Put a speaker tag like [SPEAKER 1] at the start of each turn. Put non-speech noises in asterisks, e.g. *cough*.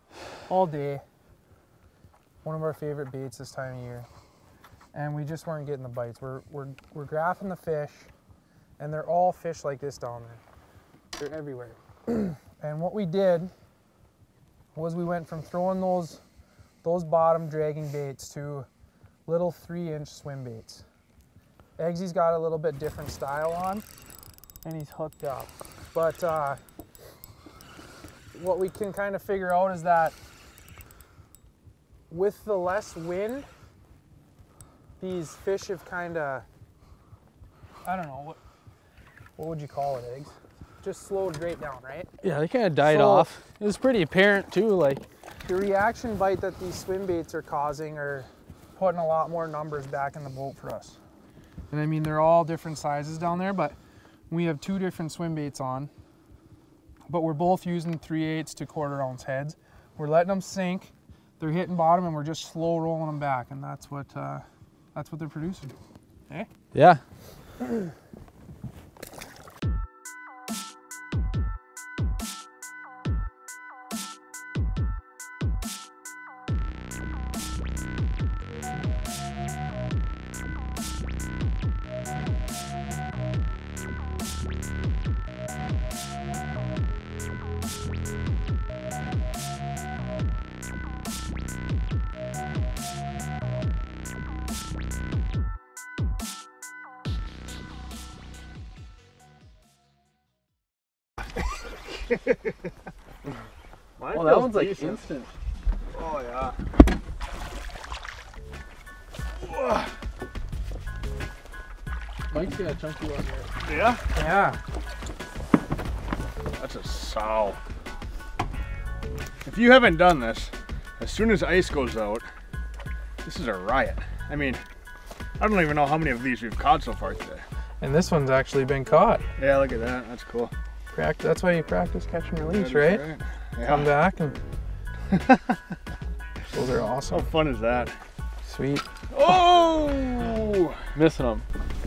[SPEAKER 1] all day one of our favorite baits this time of year. And we just weren't getting the bites. We're, we're, we're graphing the fish, and they're all fish like this down there. They're everywhere. *clears throat* and what we did was we went from throwing those, those bottom dragging baits to little three inch swim baits. Eggsy's got a little bit different style on, and he's hooked up. But uh, what we can kind of figure out is that with the less wind, these fish have kind of, I don't know, what, what would you call it, eggs? Just slowed right down, right?
[SPEAKER 2] Yeah, they kind of died
[SPEAKER 1] So-
[SPEAKER 2] off. It was pretty apparent too. Like,
[SPEAKER 1] The reaction bite that these swim baits are causing are putting a lot more numbers back in the boat for us. And I mean, they're all different sizes down there, but we have two different swim baits on. But we're both using 3 eighths to quarter ounce heads. We're letting them sink. They're hitting bottom, and we're just slow rolling them back, and that's what uh, that's what they're producing. Eh?
[SPEAKER 2] yeah. *clears throat* Oh, that one's like instant.
[SPEAKER 3] Oh yeah.
[SPEAKER 2] Mike's got a chunky one here.
[SPEAKER 3] Yeah?
[SPEAKER 1] Yeah.
[SPEAKER 3] That's a sow. If you haven't done this, as soon as ice goes out, This is a riot. I mean, I don't even know how many of these we've caught so far today.
[SPEAKER 1] And this one's actually been caught.
[SPEAKER 3] Yeah, look at that. That's cool.
[SPEAKER 1] Pract- That's why you practice catch and release,
[SPEAKER 3] That is
[SPEAKER 1] right?
[SPEAKER 3] Yeah.
[SPEAKER 1] Come back and. *laughs* Those are awesome.
[SPEAKER 3] How
[SPEAKER 1] awesome.
[SPEAKER 3] fun is that?
[SPEAKER 1] Sweet.
[SPEAKER 3] Oh!
[SPEAKER 2] Missing them.